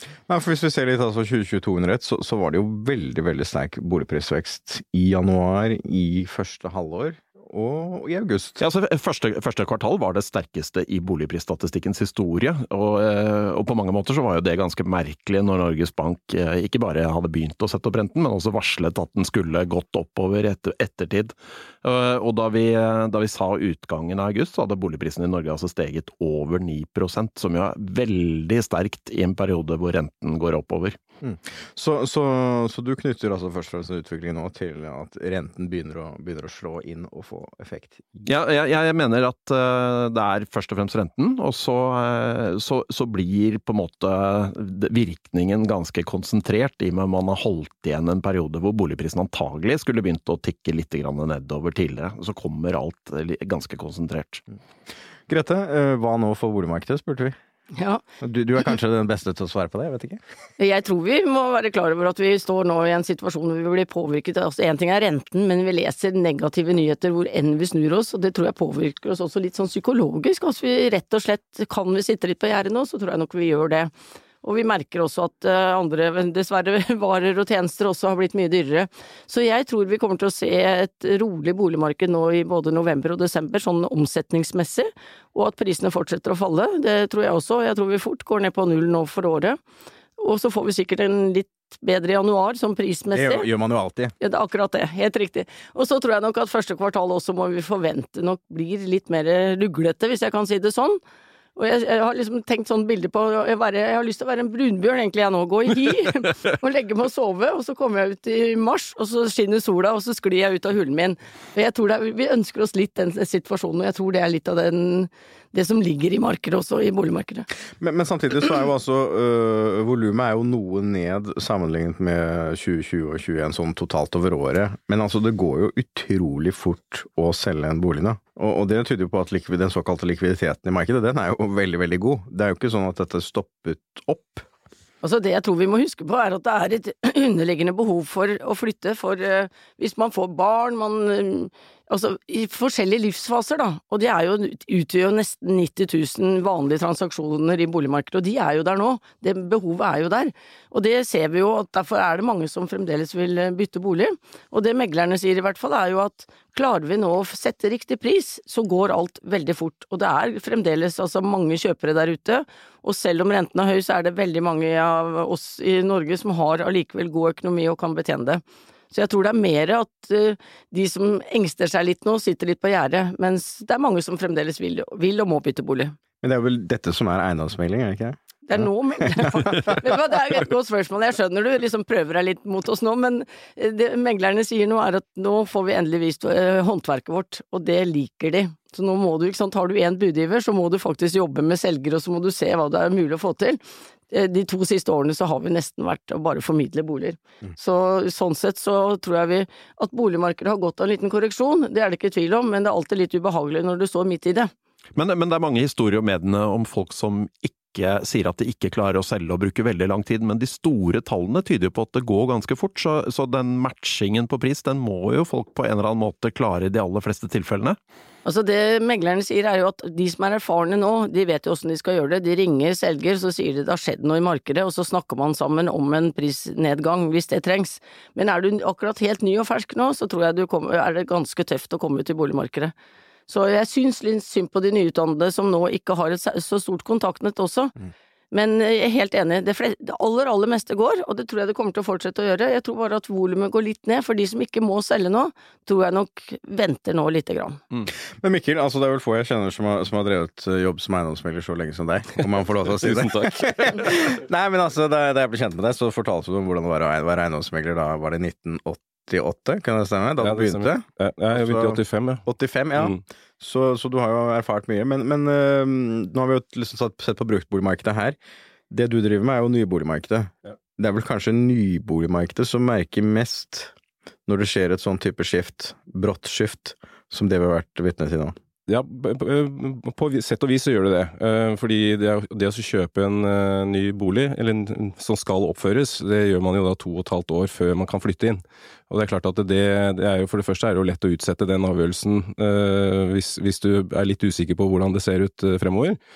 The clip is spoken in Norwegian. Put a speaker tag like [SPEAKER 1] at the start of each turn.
[SPEAKER 1] Ja, for Hvis vi ser litt altså 2022 under ett, så, så var det jo veldig veldig sterk boligprisvekst i januar, i første halvår og i august.
[SPEAKER 2] Ja, altså, første, første kvartal var det sterkeste i boligprisstatistikkens historie, og, eh, og på mange måter så var jo det ganske merkelig når Norges Bank eh, ikke bare hadde begynt å sette opp renten, men også varslet at den skulle gått oppover etter ettertid. Eh, Og da vi, da vi sa utgangen av august, så hadde boligprisene i Norge altså steget over 9% som jo er veldig sterkt i en periode hvor renten går oppover.
[SPEAKER 1] Så, så, så du knytter altså først og fremst utviklingen nå til at renten begynner å, begynner å slå inn og få effekt?
[SPEAKER 2] Ja, jeg, jeg mener at eh, det er først og fremst renten, og så, eh, så, så blir på en måte virkningen ganske konsentrert i og med at man har holdt igjen en periode hvor boligprisen antagelig skulle begynt å tikke litt nedover tidligere. Så kommer alt ganske konsentrert.
[SPEAKER 1] Grete, eh, hva nå for boligmarkedet, spurte vi.
[SPEAKER 3] Ja,
[SPEAKER 1] Du, du er kanskje den beste til å svare på det, jeg vet ikke?
[SPEAKER 3] jeg tror vi må være klar over at vi står nå i en situasjon hvor vi blir påvirket. Altså, en ting er renten, men vi leser negative nyheter hvor enn vi snur oss, og det tror jeg påvirker oss også litt sånn psykologisk. Altså vi rett og slett, kan vi sitte litt på gjerdet nå, så tror jeg nok vi gjør det. Og vi merker også at eh, andre, dessverre, varer og tjenester også har blitt mye dyrere. Så jeg tror vi kommer til å se et rolig boligmarked nå i både november og desember, sånn omsetningsmessig, og at prisene fortsetter å falle. Det tror jeg også. Jeg tror vi fort går ned på null nå for året. Og så får vi sikkert en litt bedre januar, sånn prismessig.
[SPEAKER 1] Det gjør man jo alltid.
[SPEAKER 3] Ja, det er akkurat det. Helt riktig. Og så tror jeg nok at første kvartal også må vi forvente nok blir litt mer ruglete, hvis jeg kan si det sånn. Og jeg, jeg har liksom tenkt sånn bilde på jeg, være, Jeg har lyst til å være en brunbjørn, egentlig, jeg nå. Gå i hi og legge meg og sove, og så kommer jeg ut i mars, og så skinner sola, og så sklir jeg ut av hulen min. Og jeg tror det er, Vi ønsker oss litt den situasjonen, og jeg tror det er litt av den, det som ligger i markedet også, i boligmarkedet.
[SPEAKER 1] Men, men samtidig så er jo altså øh, volumet er jo noe ned sammenlignet med 2020 og 2021 sånn totalt over året. Men altså det går jo utrolig fort å selge en bolig nå. Og, det tyder jo på at likvid, den såkalte likviditeten i markedet, den er jo veldig, veldig god. Det er jo ikke sånn at dette stoppet opp.
[SPEAKER 3] Altså Det jeg tror vi må huske på, er at det er et underliggende behov for å flytte. For eh, hvis man får barn, man altså, i forskjellige livsfaser, da. Og de er jo, utgjør jo nesten 90 000 vanlige transaksjoner i boligmarkedet, og de er jo der nå. Det behovet er jo der. Og det ser vi jo, at derfor er det mange som fremdeles vil eh, bytte bolig. Og det meglerne sier i hvert fall, er jo at klarer vi nå å sette riktig pris, så går alt veldig fort. Og det er fremdeles altså mange kjøpere der ute, og selv om renten er høy, så er det veldig mange av oss i Norge som har allikevel god økonomi og kan betjene det. Så jeg tror det er mer at uh, de som engster seg litt nå, sitter litt på gjerdet, mens det er mange som fremdeles vil, vil og må bytte bolig.
[SPEAKER 1] Men det er vel dette som er eiendomsmegling, er det ikke det?
[SPEAKER 3] Det er nå meglerne det er et godt spørsmål. Jeg skjønner du liksom prøver deg litt mot oss nå, men det meglerne sier nå er at nå får vi endelig vist uh, håndverket vårt, og det liker de. Så nå må du, ikke sant, har du én budgiver, så må du faktisk jobbe med selger, og så må du se hva det er mulig å få til. Eh, de to siste årene så har vi nesten vært å bare formidle boliger. Mm. Så sånn sett så tror jeg vi at boligmarkedet har gått av en liten korreksjon, det er det ikke tvil om, men det er alltid litt ubehagelig når du står midt i det.
[SPEAKER 2] Men, men det er mange historier om mediene om folk som ikke sier at de ikke klarer å selge og bruker veldig lang tid, men de store tallene tyder jo på at det går ganske fort, så, så den matchingen på pris, den må jo folk på en eller annen måte klare i de aller fleste tilfellene?
[SPEAKER 3] Altså Det meglerne sier er jo at de som er erfarne nå, de vet jo åssen de skal gjøre det. De ringer selger, så sier de det har skjedd noe i markedet, og så snakker man sammen om en prisnedgang hvis det trengs. Men er du akkurat helt ny og fersk nå, så tror jeg kommer, er det ganske tøft å komme ut i boligmarkedet. Så jeg syns litt synd på de nyutdannede som nå ikke har et så stort kontaktnett også. Mm. Men jeg er helt enig, det, det, aller, aller meste går, og det tror jeg det kommer til å fortsette å gjøre. Jeg tror bare at volumet går litt ned, for de som ikke må selge nå, tror jeg nok venter nå lite grann. Mm.
[SPEAKER 1] Men Mikkel, altså det er vel få jeg kjenner som har, som har drevet eh, jobb som eiendomsmegler så lenge som deg, om man får lov til å si det.
[SPEAKER 2] Tusen takk.
[SPEAKER 1] Nei, men altså, da, da jeg ble kjent med deg, så fortalte du om hvordan det var å være eiendomsmegler da var det 1988, kan det stemme? Da
[SPEAKER 4] ja,
[SPEAKER 1] du begynte?
[SPEAKER 4] Ja, jeg begynte i 85, ja.
[SPEAKER 1] 85, ja. Mm. Så, så, du har jo erfart mye. Men, men uh, nå har vi jo liksom sett på bruktboligmarkedet her. Det du driver med, er jo nyboligmarkedet. Ja. Det er vel kanskje nyboligmarkedet som merker mest når det skjer et sånn type skift, brått skift, som det vi har vært vitne til nå.
[SPEAKER 4] Ja, på sett og vis så gjør det det. Eh, fordi det, det å kjøpe en eh, ny bolig, eller en, som skal oppføres, det gjør man jo da to og et halvt år før man kan flytte inn. Og det er klart at det, det er jo for det første er det jo lett å utsette den avgjørelsen uh, hvis, hvis, du er litt usikker på hvordan det ser ut uh, fremover.